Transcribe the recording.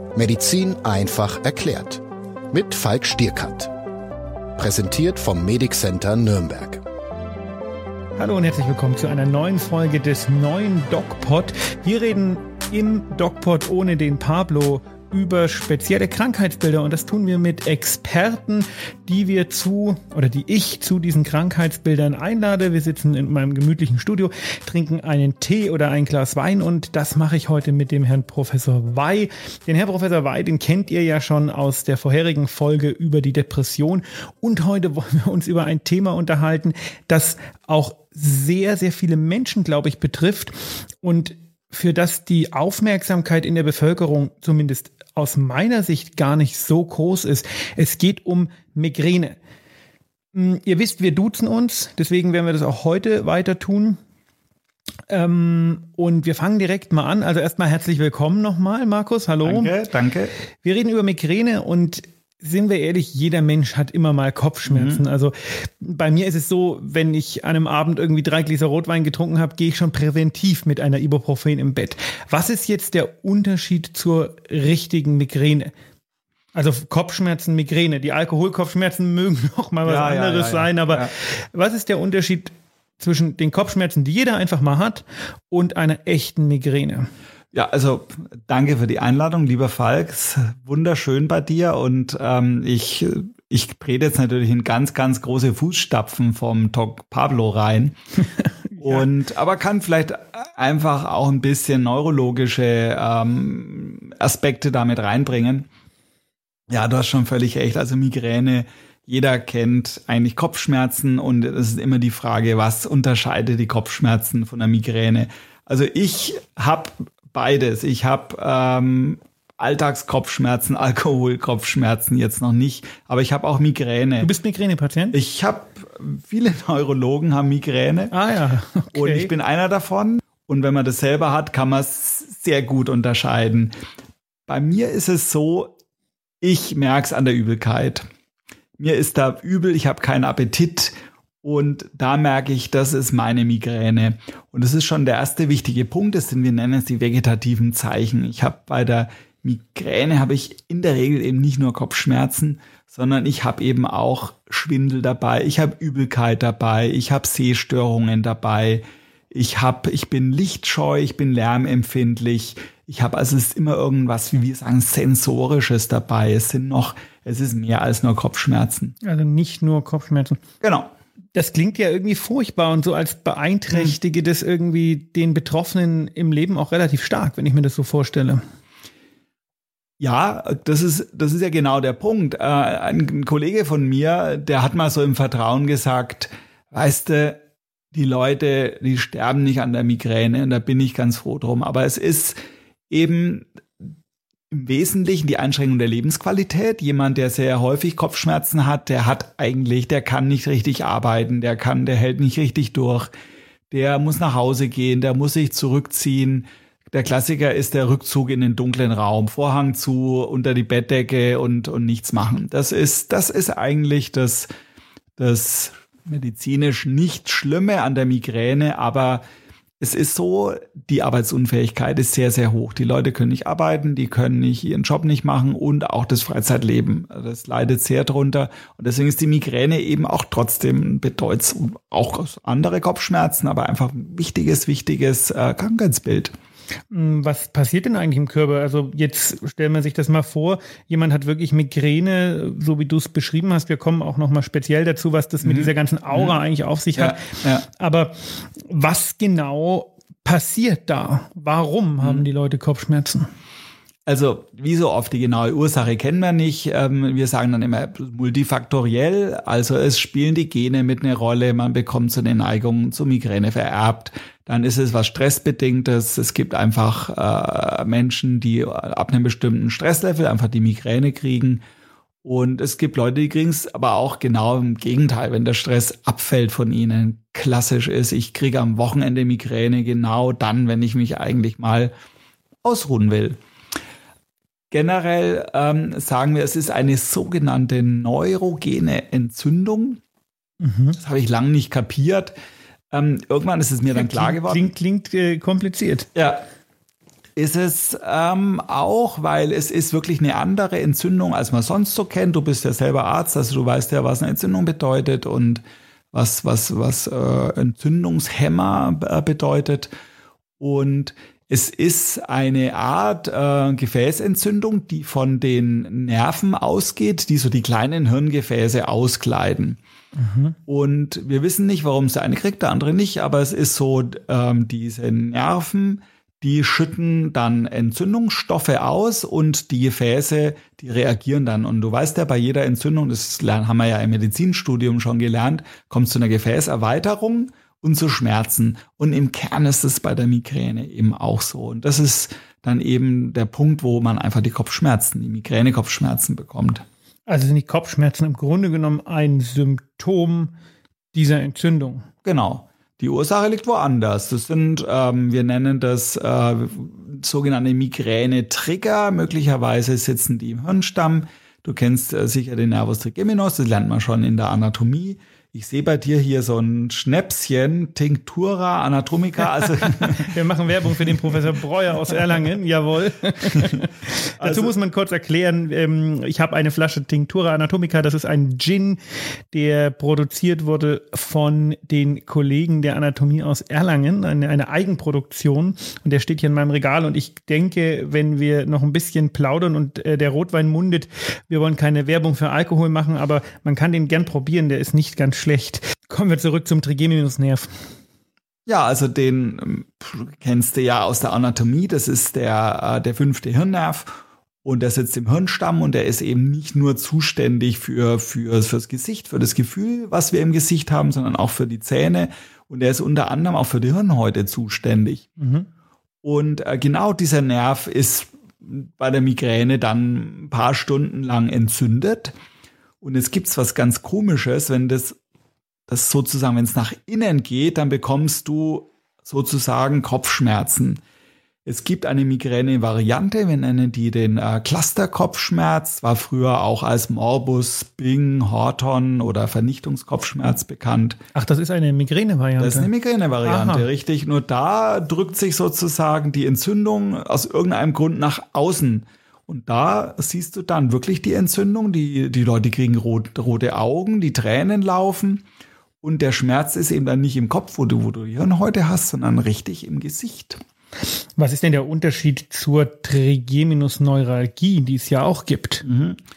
Medizin einfach erklärt. Mit Falk Stierkant. Präsentiert vom Medic Center Nürnberg. Hallo und herzlich willkommen zu einer neuen Folge des neuen DocPod. Wir reden im DocPod ohne den Pablo über spezielle Krankheitsbilder und das tun wir mit Experten, die wir zu oder die ich zu diesen Krankheitsbildern einlade. Wir sitzen in meinem gemütlichen Studio, trinken einen Tee oder ein Glas Wein und das mache ich heute mit dem Herrn Professor Wey. Den Herrn Professor Wey, den kennt ihr ja schon aus der vorherigen Folge über die Depression und heute wollen wir uns über ein Thema unterhalten, das auch sehr, sehr viele Menschen, glaube ich, betrifft und für das die Aufmerksamkeit in der Bevölkerung zumindest aus meiner Sicht gar nicht so groß ist. Es geht um Migräne. Hm, ihr wisst, wir duzen uns, deswegen werden wir das auch heute weiter tun. Ähm, und wir fangen direkt mal an. Also erstmal herzlich willkommen nochmal, Markus. Hallo. Danke, danke. Wir reden über Migräne und sind wir ehrlich, jeder Mensch hat immer mal Kopfschmerzen. Mhm. Also bei mir ist es so, wenn ich an einem Abend irgendwie drei Gläser Rotwein getrunken habe, gehe ich schon präventiv mit einer Ibuprofen im Bett. Was ist jetzt der Unterschied zur richtigen Migräne? Also Kopfschmerzen, Migräne. Die Alkoholkopfschmerzen mögen noch mal was ja, anderes ja, ja, sein, aber was ist der Unterschied zwischen den Kopfschmerzen, die jeder einfach mal hat, und einer echten Migräne? Ja, also danke für die Einladung, lieber Falk. Wunderschön bei dir und ähm, ich ich trete jetzt natürlich in ganz ganz große Fußstapfen vom Talk Pablo rein. ja. Und aber kann vielleicht einfach auch ein bisschen neurologische ähm, Aspekte damit reinbringen. Ja, du hast schon völlig recht. Also Migräne, jeder kennt eigentlich Kopfschmerzen und es ist immer die Frage, was unterscheidet die Kopfschmerzen von der Migräne? Also ich habe beides. Ich habe ähm, Alltagskopfschmerzen, Alkoholkopfschmerzen jetzt noch nicht, aber ich habe auch Migräne. Du bist Migränepatient? Ich habe viele Neurologen haben Migräne. Ah ja. Okay. Und ich bin einer davon. Und wenn man das selber hat, kann man es sehr gut unterscheiden. Bei mir ist es so, ich merke es an der Übelkeit. Mir ist da übel, ich habe keinen Appetit und da merke ich, das ist meine Migräne. Und das ist schon der erste wichtige Punkt, das sind, wir nennen es die vegetativen Zeichen. Ich habe bei der Migräne habe ich in der Regel eben nicht nur Kopfschmerzen, sondern ich habe eben auch Schwindel dabei, ich habe Übelkeit dabei, ich habe Sehstörungen dabei, ich habe, ich bin lichtscheu, ich bin lärmempfindlich, ich habe also es ist immer irgendwas, wie wir sagen, sensorisches dabei. Es sind noch, es ist mehr als nur Kopfschmerzen. Also nicht nur Kopfschmerzen. Genau das klingt ja irgendwie furchtbar und so als beeinträchtige hm. das irgendwie den Betroffenen im Leben auch relativ stark, wenn ich mir das so vorstelle. Ja, das ist, das ist ja genau der Punkt. Äh, ein Kollege von mir, der hat mal so im Vertrauen gesagt, weißt du, die Leute, die sterben nicht an der Migräne und da bin ich ganz froh drum. Aber es ist eben im Wesentlichen die Einschränkung der Lebensqualität. Jemand, der sehr häufig Kopfschmerzen hat, der hat eigentlich, der kann nicht richtig arbeiten, der kann, der hält nicht richtig durch, der muss nach Hause gehen, der muss sich zurückziehen. Der Klassiker ist der Rückzug in den dunklen Raum, Vorhang zu, unter die Bettdecke und, und nichts machen. Das ist, das ist eigentlich das, das medizinisch nicht Schlimme an der Migräne, aber es ist so, die Arbeitsunfähigkeit ist sehr, sehr hoch. Die Leute können nicht arbeiten, die können nicht ihren Job nicht machen und auch das Freizeitleben. Das leidet sehr drunter. Und deswegen ist die Migräne eben auch trotzdem bedeutsam, auch andere Kopfschmerzen, aber einfach ein wichtiges, wichtiges äh, Krankheitsbild. Hm, was passiert denn eigentlich im Körper? Also jetzt stellen wir sich das mal vor, jemand hat wirklich Migräne, so wie du es beschrieben hast. Wir kommen auch noch mal speziell dazu, was das mit mhm. dieser ganzen Aura mhm. eigentlich auf sich hat. Ja, ja. Aber was genau passiert da? Warum mhm. haben die Leute Kopfschmerzen? Also, wie so oft, die genaue Ursache kennen wir nicht. Ähm, wir sagen dann immer multifaktoriell. Also, es spielen die Gene mit eine Rolle. Man bekommt so eine Neigung zur Migräne vererbt. Dann ist es was Stressbedingtes. Es gibt einfach äh, Menschen, die ab einem bestimmten Stresslevel einfach die Migräne kriegen. Und es gibt Leute, die kriegen es aber auch genau im Gegenteil, wenn der Stress abfällt von ihnen. Klassisch ist, ich kriege am Wochenende Migräne genau dann, wenn ich mich eigentlich mal ausruhen will. Generell ähm, sagen wir, es ist eine sogenannte neurogene Entzündung. Mhm. Das habe ich lange nicht kapiert. Ähm, irgendwann ist es mir dann klar geworden. Klingt, klingt äh, kompliziert. Ja. ist es ähm, auch, weil es ist wirklich eine andere Entzündung, als man sonst so kennt. Du bist ja selber Arzt, also du weißt ja, was eine Entzündung bedeutet und was, was, was äh, Entzündungshemmer äh, bedeutet. Und es ist eine Art äh, Gefäßentzündung, die von den Nerven ausgeht, die so die kleinen Hirngefäße auskleiden. Mhm. Und wir wissen nicht, warum es der eine kriegt, der andere nicht, aber es ist so, ähm, diese Nerven, die schütten dann Entzündungsstoffe aus und die Gefäße, die reagieren dann. Und du weißt ja, bei jeder Entzündung, das haben wir ja im Medizinstudium schon gelernt, kommt zu einer Gefäßerweiterung und zu Schmerzen. Und im Kern ist es bei der Migräne eben auch so. Und das ist dann eben der Punkt, wo man einfach die Kopfschmerzen, die Migräne-Kopfschmerzen bekommt. Also sind die Kopfschmerzen im Grunde genommen ein Symptom dieser Entzündung? Genau. Die Ursache liegt woanders. Das sind, ähm, wir nennen das äh, sogenannte Migräne-Trigger. Möglicherweise sitzen die im Hirnstamm. Du kennst äh, sicher den Nervus trigeminus, das lernt man schon in der Anatomie. Ich sehe bei dir hier so ein Schnäpschen, Tinctura Anatomica. Also Wir machen Werbung für den Professor Breuer aus Erlangen, jawohl. Also, Dazu muss man kurz erklären, ähm, ich habe eine Flasche Tinctura Anatomica, das ist ein Gin, der produziert wurde von den Kollegen der Anatomie aus Erlangen, eine, eine Eigenproduktion und der steht hier in meinem Regal und ich denke, wenn wir noch ein bisschen plaudern und äh, der Rotwein mundet, wir wollen keine Werbung für Alkohol machen, aber man kann den gern probieren, der ist nicht ganz schlecht. Kommen wir zurück zum Trigeminusnerv. Ja, also den ähm, kennst du ja aus der Anatomie. Das ist der, äh, der fünfte Hirnnerv. Und der sitzt im Hirnstamm und der ist eben nicht nur zuständig für, für, fürs Gesicht, für das Gefühl, was wir im Gesicht haben, sondern auch für die Zähne. Und er ist unter anderem auch für die Hirnhäute zuständig. Mhm. Und äh, genau dieser Nerv ist bei der Migräne dann ein paar Stunden lang entzündet. Und es gibt's was ganz Komisches, wenn das das sozusagen, wenn es nach innen geht, dann bekommst du sozusagen Kopfschmerzen. Es gibt eine Migräne-Variante, wir nennen die den äh, Cluster-Kopfschmerz, war früher auch als Morbus, Bing, Horton oder Vernichtungskopfschmerz bekannt. Ach, das ist eine Migräne-Variante. Das ist eine Migräne-Variante, richtig. Nur da drückt sich sozusagen die Entzündung aus irgendeinem Grund nach außen. Und da siehst du dann wirklich die Entzündung, die, die Leute kriegen rot, rote Augen, die Tränen laufen. Und der Schmerz ist eben dann nicht im Kopf, wo du, wo du Hirnhäute hast, sondern richtig im Gesicht. Was ist denn der Unterschied zur Trigeminusneuralgie, die es ja auch gibt? Mhm.